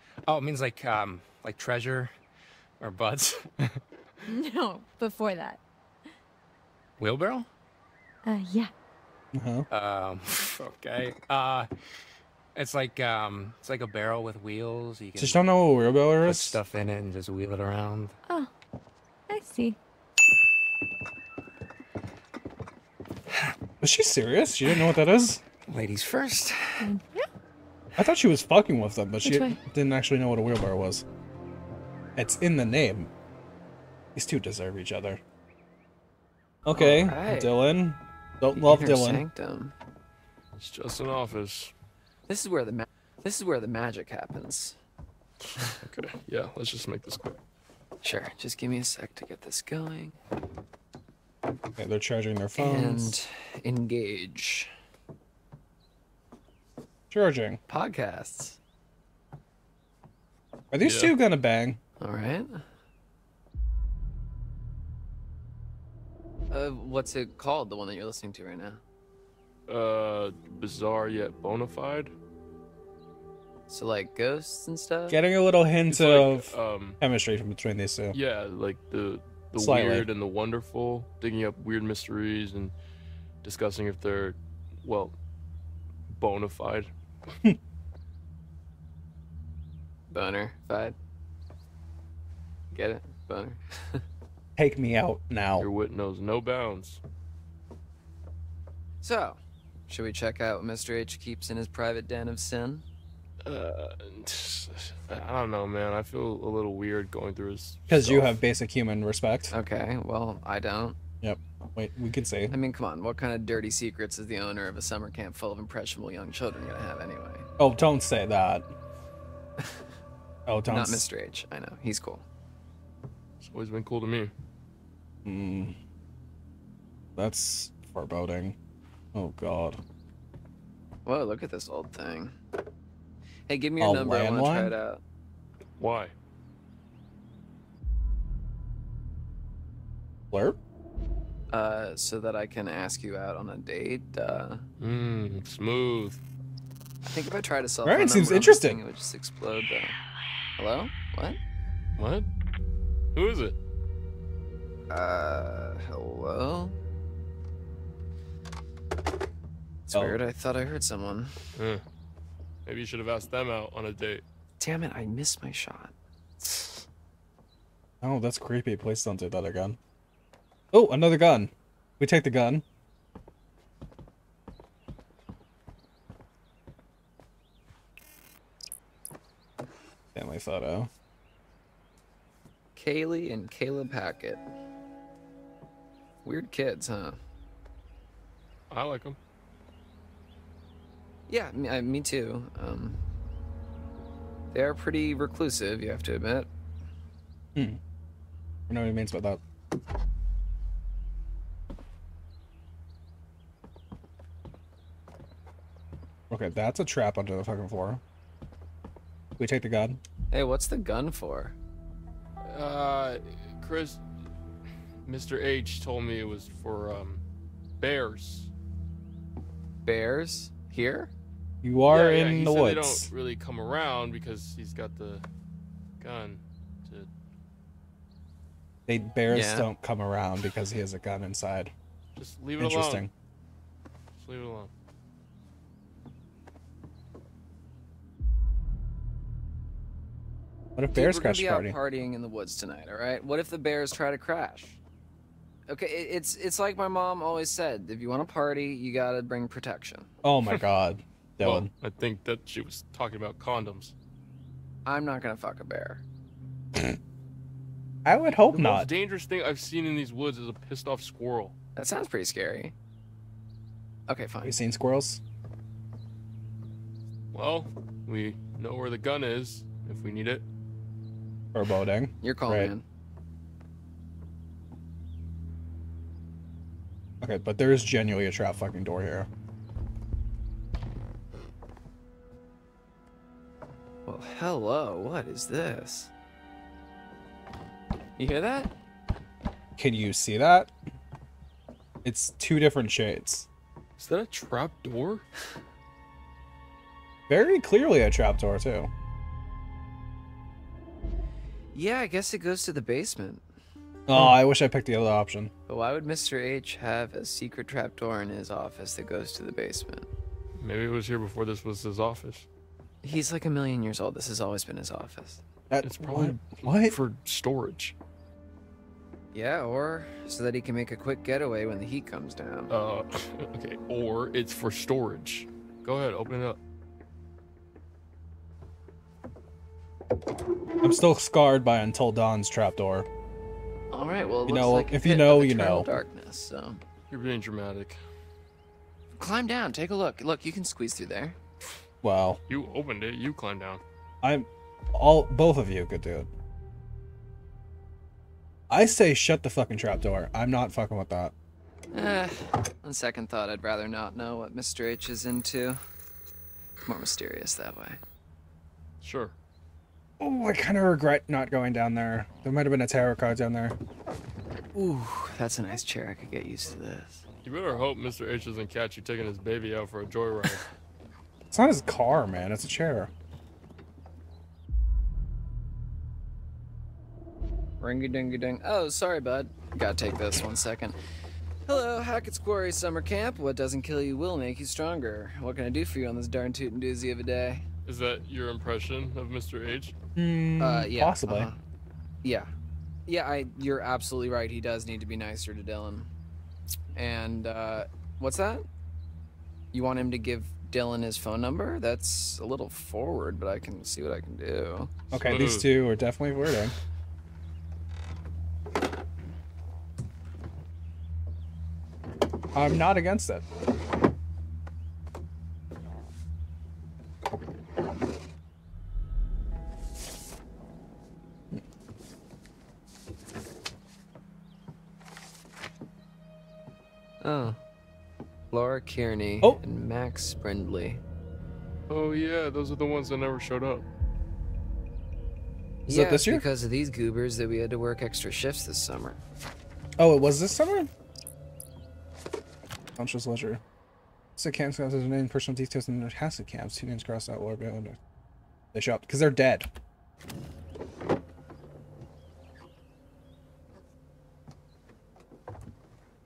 Oh, it means like um like treasure or buds. No, before that. Wheelbarrow? Uh, yeah. Uh-huh. Um okay. Uh it's like um it's like a barrel with wheels. You can Just don't know what a wheelbarrow put is? stuff in it and just wheel it around. Oh, I see. Was she serious? She didn't know what that is? Ladies first. Yeah. I thought she was fucking with them, but she way? didn't actually know what a wheelbarrow was. It's in the name. These two deserve each other. Okay, Alright. Dylan. Don't love Dylan. Sanctum. It's just an office. This is where the ma- this is where the magic happens. Okay, yeah, let's just make this quick. Sure, just give me a sec to get this going Okay, they're charging their phones. and engage Charging. podcasts. Are these Yeah. two gonna bang? All right. Uh, what's it called? The one that you're listening to right now? Uh, bizarre yet bona fide. So like ghosts and stuff. Getting a little hint It's like, of um, chemistry from between these two. yeah, like the the Slightly. weird and the wonderful, digging up weird mysteries and discussing if they're, well, bona fide. Boner. Fide. Get it? Boner. Take me out now. Your wit knows no bounds. So, should we check out what Mr. H keeps in his private den of sin? Uh, I don't know, man. I feel a little weird going through his. Because you have basic human respect. Okay, well, I don't. Yep. Wait, we could see. I mean, come on, what kind of dirty secrets is the owner of a summer camp full of impressionable young children gonna have anyway? Oh, don't say that. Oh, don't. Not Mr. H. I know, he's cool. It's always been cool to me. Mm. That's foreboding. Oh God. Whoa, look at this old thing. Hey, give me your A number. I want to try it out. Why? Blurb? Uh, so that I can ask you out on a date. Uh, Mmm, smooth. I think if I try to cell Alright, phone seems number on this interesting. it would just explode. Though. Hello? What? What? Who is it? Uh, hello? It's Oh. weird. I thought I heard someone. Maybe you should have asked them out on a date. Damn it! I missed my shot. Oh, that's creepy. Please don't do that again. Oh, another gun. We take the gun. Family photo. Uh, Kaylee and Caleb Hackett. Weird kids, huh? I like them. Yeah, me, I, me too. Um, they are pretty reclusive, you have to admit. Hmm. I know what he means by that. Okay, that's a trap under the fucking floor. We take the gun. Hey, what's the gun for? Uh, Chris, Mr. H told me it was for um, bears. Bears? Here? You are Yeah, yeah, in he the said They don't really come around because he's got the gun to. They bears Yeah. don't come around because he has a gun inside. Just leave it Interesting. alone. Just leave it alone. What if Dude, bears we're gonna crash be party? out partying in the woods tonight, all right? What if the bears try to crash? Okay, it's it's like my mom always said: if you want to party, you gotta bring protection. Oh my god, Dylan. Well, I think that she was talking about condoms. I'm not gonna fuck a bear. I would hope not. The most dangerous thing I've seen in these woods is a pissed off squirrel. That sounds pretty scary. Okay, Have fine. you seen squirrels? Well, we know where the gun is if we need it. Foreboding. Your call, Right. man. Okay, but there is genuinely a trap fucking door here. Well, hello. What is this? You hear that? Can you see that? It's two different shades. Is that a trap door? Very clearly a trap door too. Yeah, I guess it goes to the basement. Oh, I wish I picked the other option. But why would Mr. H have a secret trapdoor in his office that goes to the basement? Maybe it was here before this was his office. He's like a million years old. This has always been his office. That, It's probably what? for storage. Yeah, or so that he can make a quick getaway when the heat comes down. Uh, okay, or it's for storage. Go ahead, open it up. I'm still scarred by Until Dawn's trapdoor. All right, well, it You looks know, like if you know, you know. Darkness. So You're being dramatic. climb down, take a look. Look, you can squeeze through there. Well, You opened it. You climbed down. I'm all both of you could do it. I say shut the fucking trapdoor. I'm not fucking with that. Eh, on second thought, I'd rather not know what Mr. H is into. More mysterious that way. Sure. Oh, I kind of regret not going down there. There might have been a tarot card down there. Ooh, that's a nice chair. I could get used to this. You better hope Mr. H doesn't catch you taking his baby out for a joyride. It's not his car, man. It's a chair. Ringy dingy ding. Oh, sorry, bud. Gotta take this one second. Hello, Hackett's Quarry Summer Camp. What doesn't kill you will make you stronger. What can I do for you on this darn tootin' doozy of a day? Is that your impression of Mr. H? Hmm, Uh, yeah. Possibly. uh-huh. Yeah. Yeah, I. You're absolutely right. He does need to be nicer to Dylan. And uh, what's that? You want him to give Dylan his phone number? That's a little forward, but I can see what I can do. Okay, these hmm. two are definitely flirting. I'm not against it. Laura Kearney Oh. and Max Brinly. Oh yeah, those are the ones that never showed up. Is yeah, that this it's year? because of these goobers that we had to work extra shifts this summer. Oh, it was this summer? Conscious Leisure. So camps has name, personal details, and has camps. Two names crossed out. Lord, beyond it. They show up because they're dead.